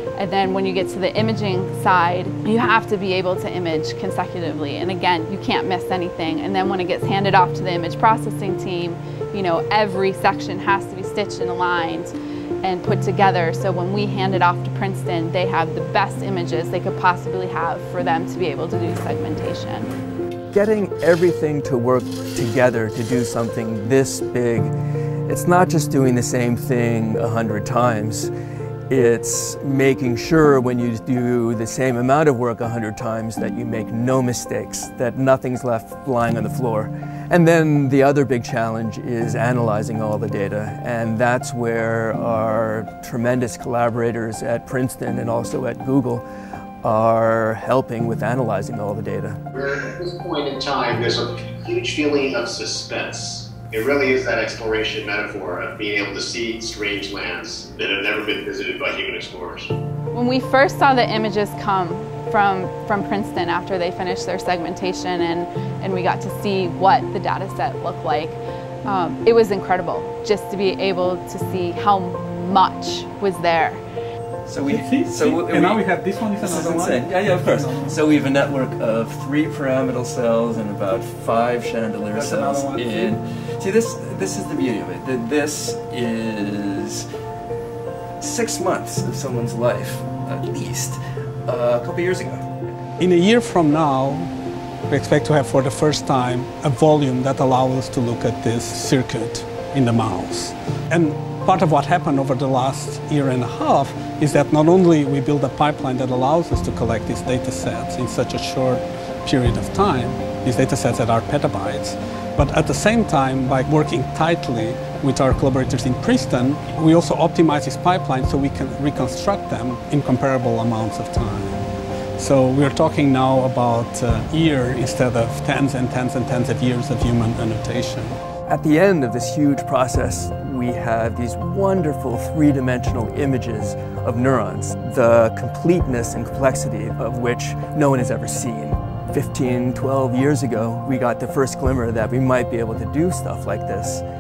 And then when you get to the imaging side, you have to be able to image consecutively. And again, you can't miss anything. And then when it gets handed off to the image processing team, you know, every section has to be stitched and aligned and put together. So when we hand it off to Princeton, they have the best images they could possibly have for them to be able to do segmentation. Getting everything to work together to do something this big, it's not just doing the same thing a hundred times. It's making sure when you do the same amount of work a hundred times that you make no mistakes, that nothing's left lying on the floor. And then the other big challenge is analyzing all the data, and that's where our tremendous collaborators at Princeton and also at Google are helping with analyzing all the data. At this point in time, there's a huge feeling of suspense it really is that exploration metaphor of being able to see strange lands that have never been visited by human explorers. When we first saw the images come from, from Princeton after they finished their segmentation and, and we got to see what the data set looked like, um, it was incredible just to be able to see how much was there. So we, see, so see? We, and now we have this one is this another is insane. one. Yeah, yeah, of course. So we have a network of three pyramidal cells and about five chandelier That's cells in. See, this this is the beauty of it. That this is six months of someone's life, at least, uh, a couple years ago. In a year from now, we expect to have for the first time a volume that allows us to look at this circuit in the mouse. And part of what happened over the last year and a half is that not only we build a pipeline that allows us to collect these data sets in such a short period of time, these data sets that are petabytes, but at the same time, by working tightly with our collaborators in Princeton, we also optimize this pipeline so we can reconstruct them in comparable amounts of time. So we're talking now about a year instead of tens and tens and tens of years of human annotation. At the end of this huge process, we have these wonderful three-dimensional images of neurons, the completeness and complexity of which no one has ever seen. 15, 12 years ago, we got the first glimmer that we might be able to do stuff like this.